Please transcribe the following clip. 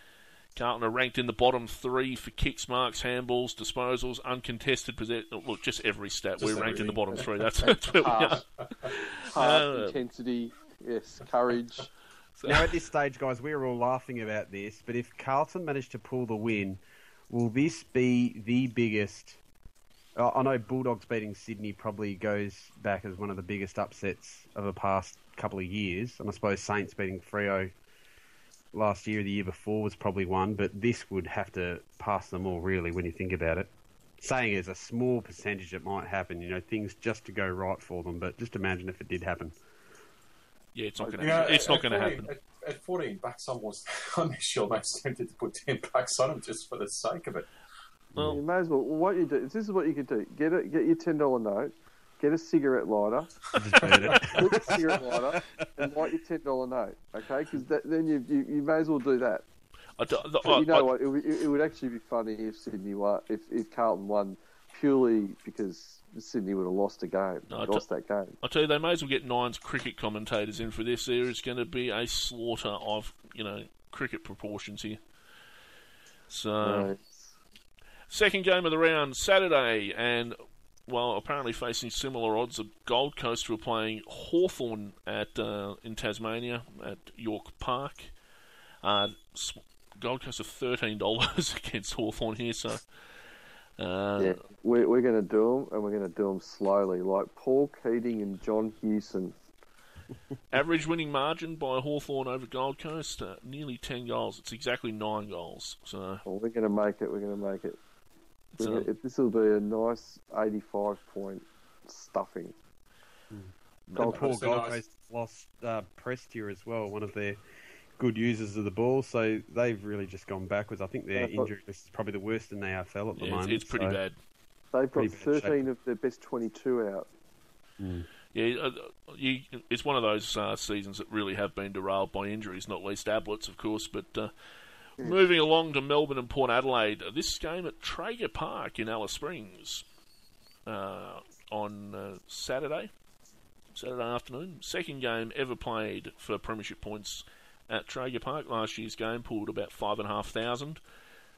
Carlton are ranked in the bottom three for kicks, marks, handballs, disposals, uncontested possession. Look, just every stat. Just We're ranked in the bottom three. That's, that's where we are. Heart, heart Uh, intensity, yes, courage. Now, at this stage, guys, we're all laughing about this, but if Carlton managed to pull the win, will this be the biggest? Uh, I know Bulldogs beating Sydney probably goes back as one of the biggest upsets of the past couple of years, and I suppose Saints beating Freo last year or the year before was probably one, but this would have to pass them all, really, when you think about it. Saying as a small percentage it might happen, you know, things just to go right for them, but just imagine if it did happen. Yeah, it's not going to You know, happen. It's not at going to 14 happen. At, at 14 bucks, I was, I'm actually almost tempted to put 10 bucks on them just for the sake of it. Well, You may as well. What you do? This is what you could do. Get a, get your ten dollar note. Get a cigarette lighter. Just beat it. Put the cigarette lighter and light your ten dollar note. Okay, because then you, you you may as well do that. I, do- the- But you know I- I- what? It, would- it, it would actually be funny if Sydney won. If if Carlton won purely because Sydney would have lost a game. No, I lost that game. I tell you, they may as well get Nine's cricket commentators in for this. There is going to be a slaughter of, you know, cricket proportions here. So, No. second game of the round, Saturday, and, well, apparently facing similar odds, the Gold Coast were playing Hawthorn at, uh, in Tasmania at York Park. Uh, Gold Coast are $13 against Hawthorn here, so. Uh, Yeah, we're, we're going to do them, and we're going to do them slowly, like Paul Keating and John Hewson. Average winning margin by Hawthorn over Gold Coast, uh, nearly 10 goals. It's exactly 9 goals. So, Well, we're going to make it. We're going to make it. It's, We're gonna- this will be a nice eighty-five point stuffing. Gold Poor Coast are Gold nice. Coast lost uh, Prestia as well, one of their good users of the ball. So they've really just gone backwards. I think their Yeah, injury list is probably the worst in the AFL at the yeah, moment. it's pretty so- bad. They've got Pretty bad shape. thirteen of their best twenty-two out. Yeah, uh, you, it's one of those uh, seasons that really have been derailed by injuries, not least Ablett's, of course. But uh, moving along to Melbourne and Port Adelaide, this game at Traeger Park in Alice Springs uh, on uh, Saturday, Saturday afternoon. Second game ever played for Premiership points at Traeger Park. Last year's game pulled about five and a half thousand